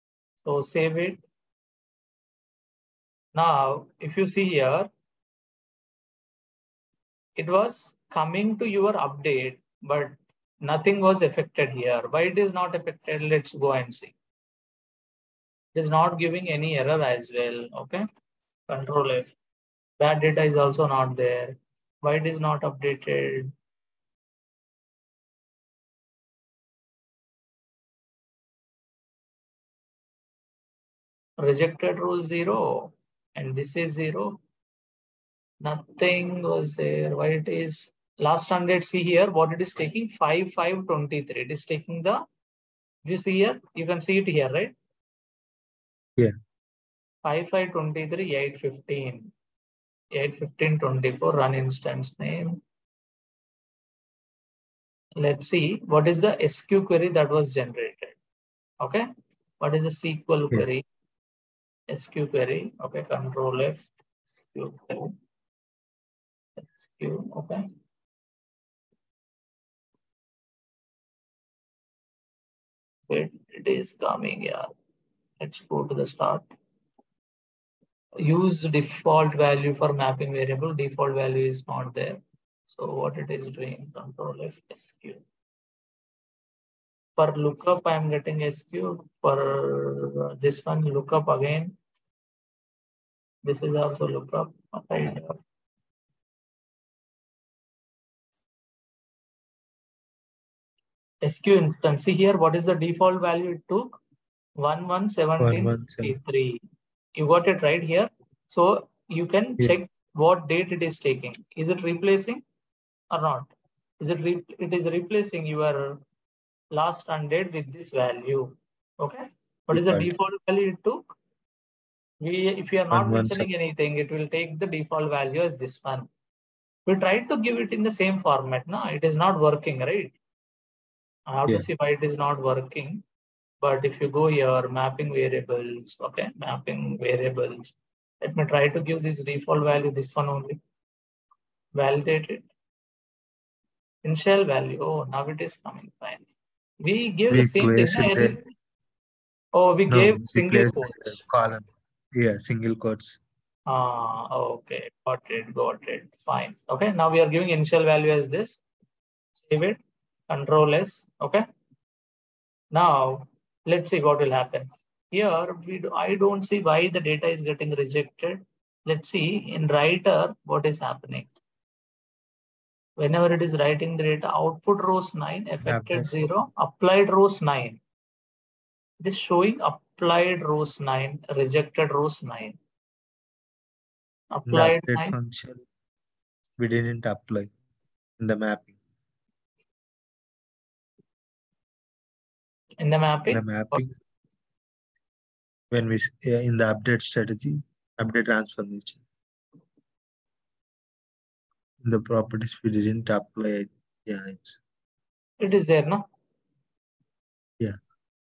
So save it. Now, if you see here, it was coming to your update, but nothing was affected here. Why it is not affected? Let's go and see. It is not giving any error as well. Okay. Control F. Bad data is also not there. Why it is not updated? Rejected row zero, and this is zero. Nothing was there. Why it is last hundred? See here what it is taking five five twenty three. It is taking the. You see here, you can see it here, right? Yeah. Five five twenty three eight fifteen. 8 15 24 run instance name. Let's see what is the sq query that was generated? Okay what is the sql Yeah. query? Sq query okay control f sq sq okay. Wait, it is coming yeah. Let's go to the start use default value for mapping variable. Default value is not there. So what it is doing, control F SQ. For lookup, I am getting SQ. For this one, lookup again. This is also lookup. Okay. SQ instance. See here, what is the default value it took? 1117 1117. you got it right here. So you can Yeah. check what date it is taking. Is it replacing or not? Is it re- it is replacing your last run date with this value. Okay? What is the Default. default value it took? We if you are not mentioning anything it will take the default value as this one. We tried to give it in the same format no? It is not working right? I have Yeah. to see why it is not working But if you go here, mapping variables, okay, mapping variables. Let me try to give this default value, this one only. Validate it. Initial value. Oh, now it is coming fine. We give We the same thing. place na, it as in- Oh, we No, gave single quotes. column. Yeah, single quotes. Ah, okay, got it, got it. Fine. Okay, now we are giving initial value as this. Save it, control S. Okay. Now let's see what will happen. Here we do, I don't see why the data is getting rejected. Let's see in writer what is happening. Whenever it is writing the data, output rows 9, affected Update. 0, applied rows 9. It is showing applied rows 9, rejected rows 9. Applied 9. function, we didn't apply in the mapping. In the mapping, the mapping, when we, yeah, in the update strategy, update transformation. In the properties, we didn't apply, yeah, it's, it is there, no? Yeah.